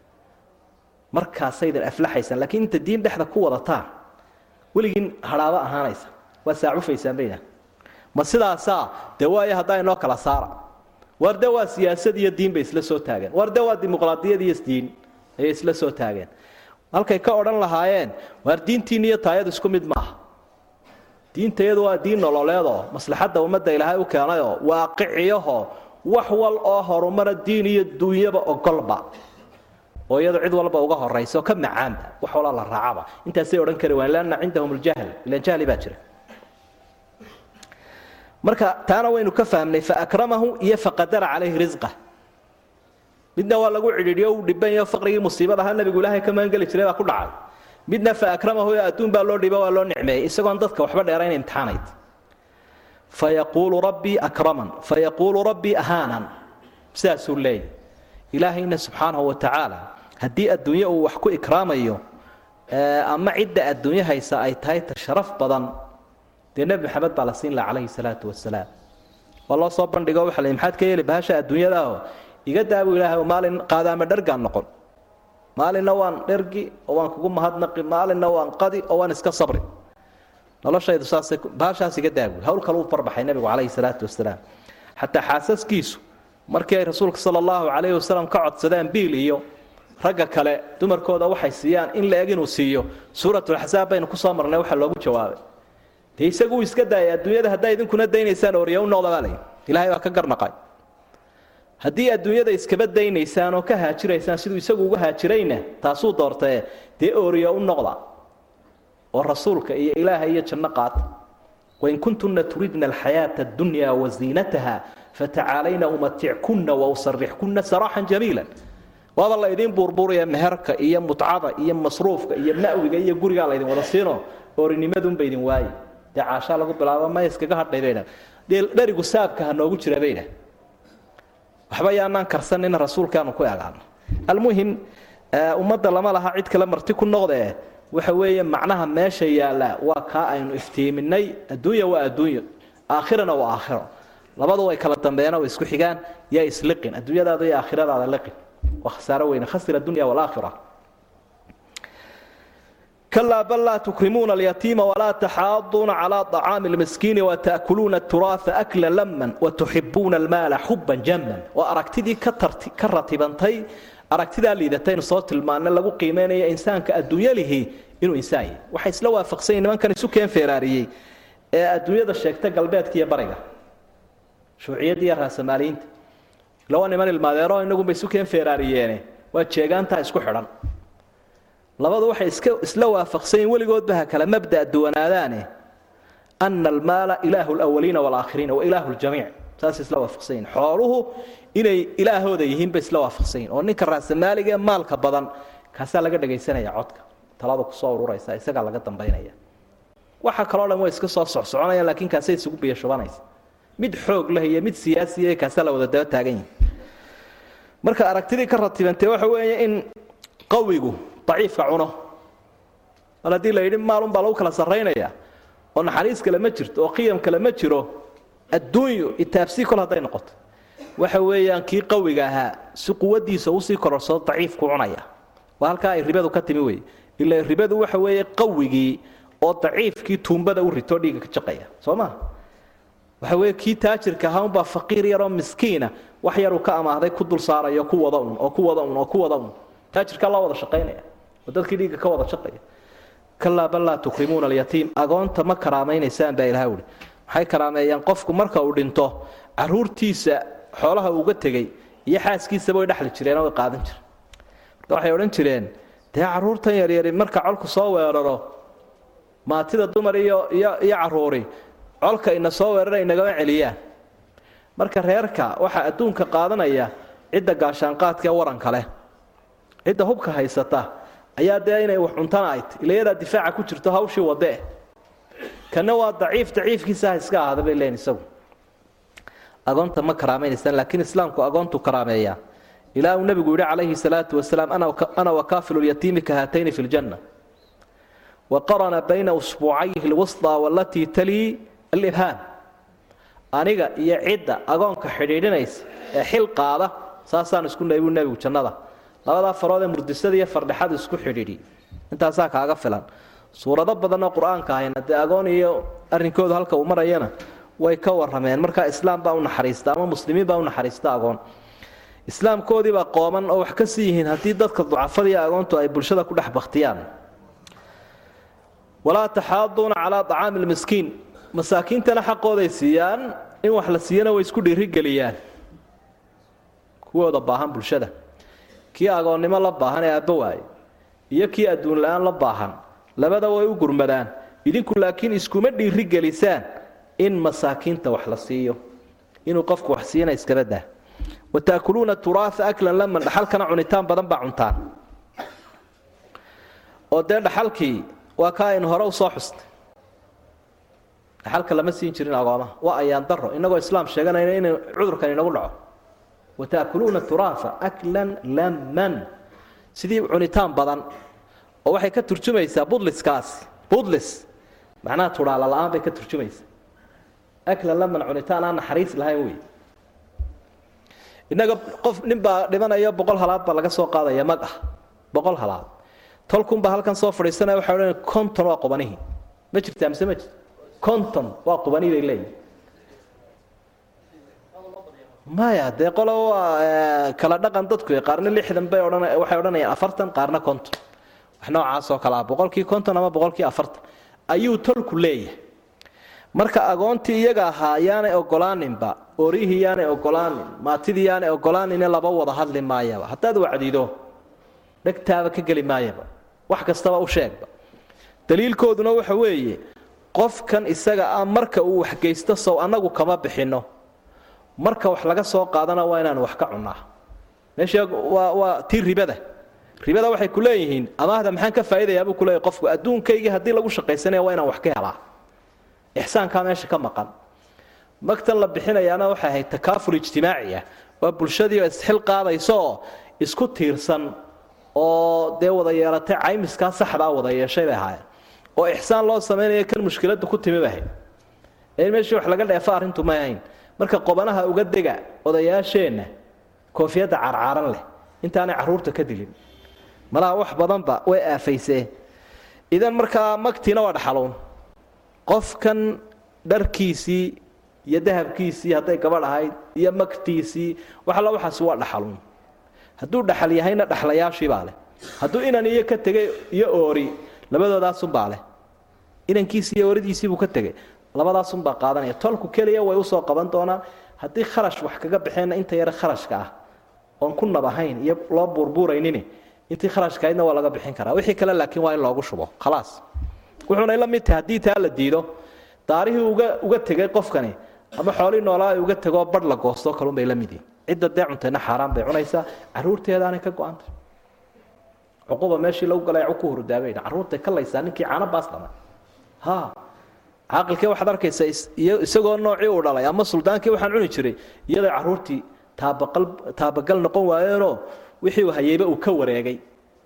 Markaasaydan aflaxaysaan laakiin inta diin dhexda ku wadataan weligiin hadhaabo ahaanaysa. Waa saacufaysaan bayna ma sidaasaa dee waayo haddaa inoo kala saara? War de waa siyaasad iyo diin bay isla soo taageen. War de waa dimuqraadiyad iyo diin ayay isla soo taageen. Halkay ka odhan lahaayeen waar diintiina iyo taayadu isku mid maaha diintayadu waa diin nololeedoo maslaxadda ummadda ilaahay u keenayoo waaqiciyahoo wax wal oo horumara diin iyo duunyaba ogolba. Oo iyadu cid walba uga horaysa oo ka macaanba wax walaa la raacaba. Intaasay odhan kari waan lanna cindahum aljahl. Ilan jahli baa jira. Marka taana waynu ka fahmnay faakramahu iyo faqadara calayhi risqa midna waa lagu cidhiidhiyo uu dhibanyo faqrigii musiibada ahaa nabigu ilaahay ka magangeli jiray baa ku dhacay midna faakramahu ee adduun baa loo dhiba waa loo nicmeeyey. Isagoon dadka waxba dheerayn imtixaanayd. Fayaquulu rabbii akraman fayaquulu rabbii ahaanan. Sidaasuu leeyahy ilaahayna subxaanahu wa tacaala haddii adduunye uu wax ku ikraamayo ama cidda adduunye haysa ay tahay ta sharaf badan dee nebi maxamed baa la siin laha calayhi salaatu wasalaam waa loo soo bandhigo waxa la maxaad ka yeeli bahasha adduunyadaao iga daabu ilaahay maalin qaadaama dhergaan noqon maalinna waan dhergi oo waan kugu mahadnaqi. Maalinna waan qadi oo waan iska sabri. Noloshaydu saasay bahashaas iga daabu hawl kale uu barbaxay nebigu calayhi salaatu wasalaam xataa xaasaskiisu markii ay rasuulka sala allahu calayhi wasalam ka codsadeen biil iyo ragga kale dumarkooda waxay siiyaan in la eg inuu siiyo. Suuratulaxsaab baynu ku soo marnay waxa loogu jawaabay. Dee isagu uu iska daayay adduunyada haddaa idinkuna daynaysaan orya u noqda baa layi ilahay baa ka garnaqay haddii adduunyada iskaba daynaysaan oo ka haajiraysaan siduu isagu uga haajirayna taasuu doortee dee ooriya u noqda oo rasuulka iyo ilaaha iyo janno qaata wain kuntunna turidna alxayaata addunya waziinataha fatacaalayna umatickunna wausarixkunna saraaxan jamiila waaba la idiin buurbuuraya meherka iyo mutcada iyo masruufka iyo ma'wiga iyo gurigaa laydin wada siino oorinimadunba idin waaye dee caashaa lagu bilaabo ma iskaga hadhay bayna. Dee dherigu saabka ha noogu jira bayna waxba yaanaan karsanina rasuulkaanu ku egaano almuhim ummadda lama laha cid kale marti ku noqdee waxa weeye macnaha meesha yaalla waa kaa aynu iftiiminay adduunya waa adduunyo aakhirana waa aakhiro. Labadu way kala dambeeyaan way isku xigaan yaa isliqin adduunyadaada iyo aakhiradaada liqin. Waa khasaaro weyne khasira dunya walaakhira kalaa bal laa tukrimuuna alyatiima walaa taxaaduuna calaa طacaami اlmiskiini wata'kuluuna aturaaa akla laman watuxibuuna almaala xuban jaman waa aragtidii ka ratibantay aragtidaa liidataynu soo tilmaana lagu qiimaynaya insaanka adduunya lihi inuu insaan yahay waxay isla waafaqsanyiin nimankan isu keen feeraariyey ee adduunyada sheegta galbeedka bariga shuuciyadda raasamaaliyiinta ila niman ilmaadeero inagunba isu keen feeraariyeene waa jeegaantaa isku xidhan labadu waxay isla waafaqsanyiin weligoodba ha kala mabda duwanaadaane. Ana almaala ilaahu lwaliina waalaakhiriina wa ilaahu ljamiic saas isla waafaqsanyiin xooluhu inay ilaahooda yihiin bay isla waafaqsanyiin oo ninka raasamaaliga ee maalka badan kaasaa laga dhagaysanaya codka. Talada ku soo ururaysa isagaa laga dambaynaya. Waxa kaloo dhan way iska soo socsoconayaan laakiin kaasay isugu biyashubanaysa mid xoog leh iyo mid siyaasiya kaasaa la wada daba taagan yihiin marka aragtidii ka ratibantee waxa weeye in qawigu daciifka cuno. Mar haddii la yidhi maalun baa lagu kala sarraynaya oo naxariis kale ma jirto oo qiyam kale ma jiro adduunyu itaabsii kol hadday noqoto. Waxa weeyaan kii qawiga ahaa si quwaddiisa u sii kororsado daciifku cunaya. Waa halkaa ay ribadu ka timi wey ila ribadu waxa weeye qawigii oo daciifkii tuumbada u ritoo dhiigga ka jaqaya. Soo maa waxa weeye kii taajirka ahaa unbaa faqiir yaroo miskiina wax yaruu ka amaahday ku dul saarayo ku wada un oo ku wada un oo ku wada un. Taajirkaa loo wada shaqaynaya oo dadkii dhiigga ka wada shaqaya kalaa bal laa tukrimuuna alyatiim. Agoonta ma karaamaynaysaan baa ilaha uhi maxay karaameeyaan? Qofku marka uu dhinto caruurtiisa xoolaha uuga tegey iyo xaaskiisaba way dhexli jireen way qaadan jireen. Marka waxay odhan jireen dee caruurtan yaryari marka colku soo weeraro maatida dumar iyo iyo iyo caruuri colka ina soo weerara inagama celiyaan. Marka reerka waxaa adduunka qaadanaya cidda gaashaanqaadka ee waranka leh cidda hubka haysata ayaa dee inay wax cuntana ayd ilayadaa difaaca ku jirto hawshii wadee kana waa daciif daciifkiisa ha iska ahada bay leeyiin isagu. Agoonta ma karaameynaysaan laakiin islaamku agoontu karaameeyaa. Ilaa uu nebigu yidhi calayhi salaatu wasalaam ana wakaafilu lyatiimi ka haatayni fi ljanna waqarana bayna usbuucayhi lwusطaa walatii talii alibhaam aniga iyo cidda agoonka xidhiidhinaysa ee xil qaada saasaan isku naybuu nebigu jannada labadaa farood ee murdisada iyo fardhexada isku xidhiidhi. Intaasaa kaaga filan. Suurado badanoo qur'aanka ahayna dee agoon iyo arrinkooda halka uu marayana way ka warrameen. Markaa islaam baa u naxariista ama muslimiin baa u naxariista agoon. Islaamkoodiibaa qooman oo wax ka sii yihiin haddii dadka ducafada iyo agoontu ay bulshada ku dhex baktiyaan walaa taxaaduuna calaa acaami lmiskiin masaakiintana xaqooday siiyaan in wax la siiyana way isku dhiirigeliyaan. Kuwooda baahan bulshada kii agoonnimo la baahan ee aabba waaye iyo kii adduun la'aan la baahan labada way u gurmadaan. Idinku laakiin iskuma dhiirigelisaan in masaakiinta wax la siiyo. Inuu qofku wax siiyana iskaba dah wataakuluuna turaaa aklan laman dhaxalkana cunitaan badan baa cuntaan. Oo dee dhaxalkii waa ka aynu hore u soo xustay. Dhaxalka lama siin jirin agoomaha waa ayaan daro inagoo islaam sheeganayna in cudurkan inagu dhaco wataakuluuna turaaa aklan laman sidii cunitaan badan oo waxay ka turjumaysaa budliskaasi budlis macnaha tudhaala la'aan bay ka turjumaysaa aklan laman cunitaan aan naxariis lahayn wey innaga qof nin baa dhimanayo boqol halaad baa laga soo qaadaya mag ah boqol halaad tolkunbaa halkan soo fadhiisanaya waxay odhanaya konton waa qubanihii ma jirtaa mise ma jirto konton waa qubani bay leeyihiin maya dee qolo waa kala dhaqan dadku qaarna lixdan bay waxay odhanayaan afartan qaarna konton. Wax noocaas oo kale ah boqolkii konton ama boqolkii afartan. Ayuu tolku leeyahay. Marka agoontii iyaga ahaa yaanay ogolaaninba orihii yaanay ogolaanin maatidii yaanay ogolaanine laba wada hadli maayaba. Haddaad wacdido dhegtaaba ka geli maayaba. Wax kastaba u sheegba. Daliilkooduna waxa weeye qofkan isaga ah marka uu waxgeysto sow annagu kama bixinno marka wax laga soo qaadana waa inaanu wax ka cunnaa. Meesha waa waa tii ribada. Ribada waxay ku leeyihiin amaahda maxaan ka faa'idayaa buu kuleeyahy qofku adduunkaygii haddii lagu shaqaysanaya waa inaan wax ka helaa. Ixsaankaa meesha ka maqan. Magtan la bixinayaana waxay ahayd takaaful ijtimaaci ah waa bulshadii isxil qaadayso oo isku tiirsan oo dee wada yeelatay caymiskaa saxdaa wada yeeshay bay ahaayeen. Oo ixsaan loo samaynayo kan mushkiladda ku timi bay in meeshii wax laga dheefo arrintu may ahayn. Marka qobanaha uga dega odayaasheenna koofiyadda carcaaran leh intaanay carruurta ka dilin. Malaha wax badanba way aafaysee. Idan markaa magtiina waa dhaxaluun qofkan dharkiisii iyo dahabkiisii hadday gabadh ahayd iyo magtiisii wax alla waxaasi waa dhaxaluun hadduu dhaxal yahayna dhaxlayaashii baa leh. Hadduu inan iyo ka tegay iyo oori labadoodaasumbaa leh. Inankiisi iyo ooridiisii buu ka tegay labadaasunbaa qaadanaya. Tolku keliya way u soo qaban doonaan. Haddii kharash wax kaga baxeenna inta yare kharashka ah oon ku nab iyo loo buurbuuraynin intii kharashkahaydna waa laga bixin karaa. Wixii kale laakiin waa in loogu shubo. Khalaas. Wuxuunay la mid tahay haddii taa la diido daarihii uga uga tegay qofkani ama xoolii noolaa ay uga tegoo badh la goostoo kalunbay la mid yihiin cidda dee cuntayna xaaraan bay cunaysaa. Caruurteedaanay ka go-antay cuquba meeshii lagu galay ku hurdaabay carruurtay ka laysaa ninkii caano baas dhama ha caaqilkee waxaad arkaysaa isagoo noocii uu dhalay ama suldaankii waxaan cuni jiray iyadoo carruurtii taabaqal taabagal noqon waayeenoo wixii uu hayeyba uu ka wareegay.